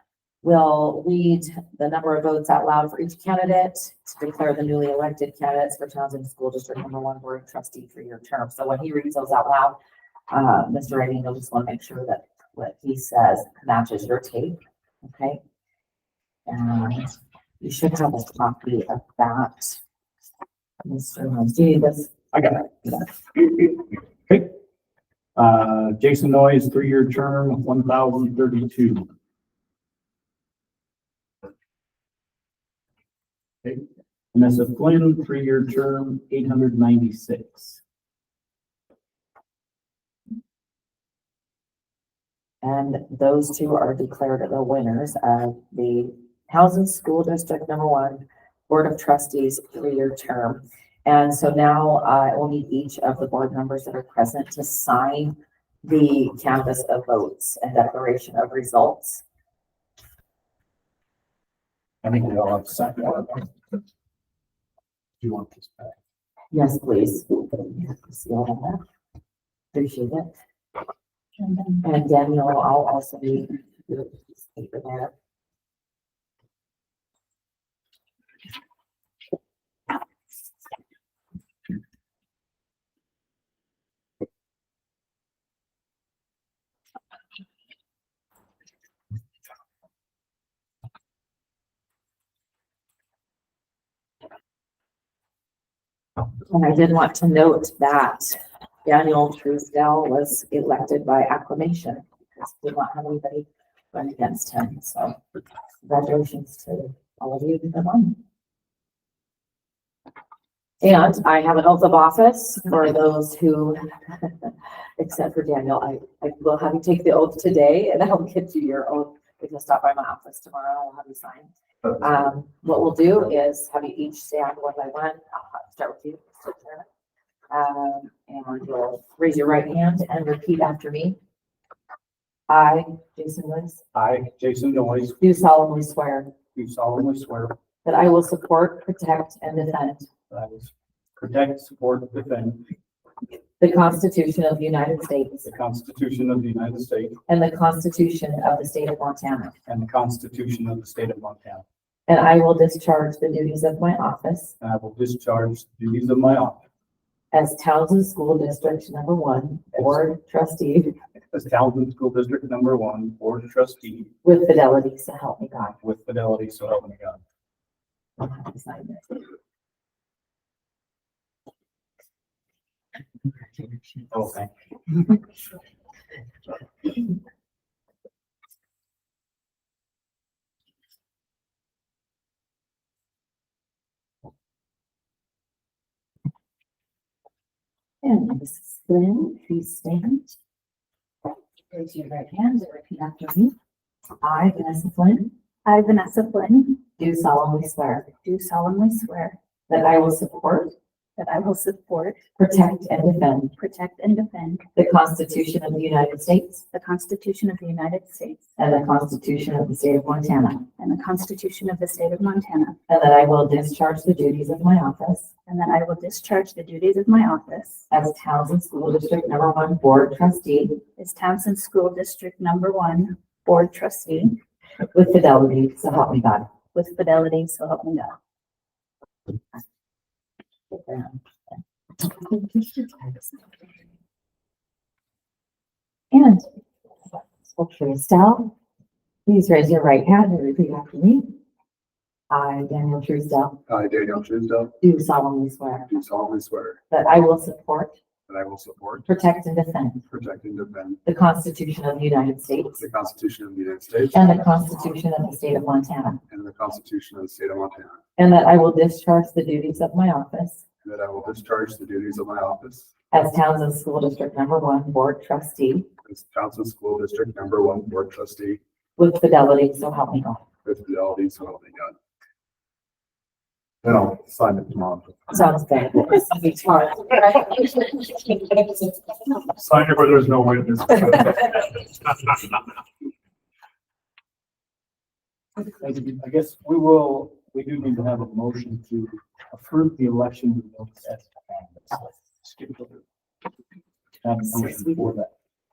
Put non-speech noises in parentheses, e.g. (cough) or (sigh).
will lead the number of votes out loud for each candidate to declare the newly elected candidates for Townsend School District Number One Board Trustee for your term. So when he reads those out loud, uh, Mr. Reagan, you'll just want to make sure that what he says matches your tape, okay? And you should have a copy of that. Mr. Noyes, do you need this? I got it. Okay. Uh, Jason Noyes, three-year term, one thousand thirty-two. Okay. Vanessa Flynn, three-year term, eight hundred ninety-six. And those two are declared the winners of the Housing School District Number One Board of Trustees three-year term. And so now uh, I will need each of the board members that are present to sign the canvas of votes and declaration of results. I think we all have to sign one. Do you want this back? Yes, please. See all that? Appreciate it. And Daniel, I'll also be. paper there. And I did want to note that Daniel Truesdale was elected by acclamation. because We did not have anybody run against him, so congratulations to all of you who have won. And I have an oath of office for those who, (laughs) except for Daniel, I, I will have you take the oath today and (laughs) I'll get you your oath. If you stop by my office tomorrow, I'll have you sign. Um, what we'll do is have you each stand one by one. I'll have- start with you. Mr. Chairman. Um, and you'll raise your right hand and repeat after me. I, Jason Woods, I, Jason Noyes, do solemnly swear do solemnly swear that I will support, protect, and defend that I will protect, support, and defend the Constitution of the United States the Constitution of the United States and the Constitution of the State of Montana, and the Constitution of the State of Montana. and I will discharge the duties of my office And I will discharge the duties of my office as Townsend School District Number One Board Trustee as Townsend School District Number One Board Trustee with fidelity, so help me God. with fidelity, so help me God. I'll have to sign this. Okay. And Mrs. Flynn, please stand. Raise your right hand and repeat after me. I, Vanessa Flynn, I, Vanessa Flynn, do solemnly swear do solemnly swear that I will support, that I will support, protect, and defend protect, and defend the Constitution of the United States the Constitution of the United States and the Constitution of the State of Montana, and the Constitution of the State of Montana, and that I will discharge the duties of my office and that I will discharge the duties of my office as Townsend School District Number One Board Trustee as Townsend School District Number One Board Trustee with fidelity, so help me God. with fidelity, so help me God. And Secretary Estelle, please raise your right hand and repeat after me. I, Daniel Truesdale, I, Uh, Daniel Truesdale, do solemnly swear do solemnly swear that I will support, that I will support, protect, and defend protect, and defend the Constitution of the United States the Constitution of the United States and the Constitution of the State of Montana, and the Constitution of the State of Montana, and that I will discharge the duties of my office and that I will discharge the duties of my office as Townsend School District Number One Board Trustee as Townsend School District Number One Board Trustee with fidelity, so help me God. with fidelity, so help me God. Then I'll sign it tomorrow. Sounds good. This will be hard. Sign it where there's (laughs) no witness. (laughs) I guess we will, we do need to have a motion to approve the election results as candidates. Skip over. Have a motion for that.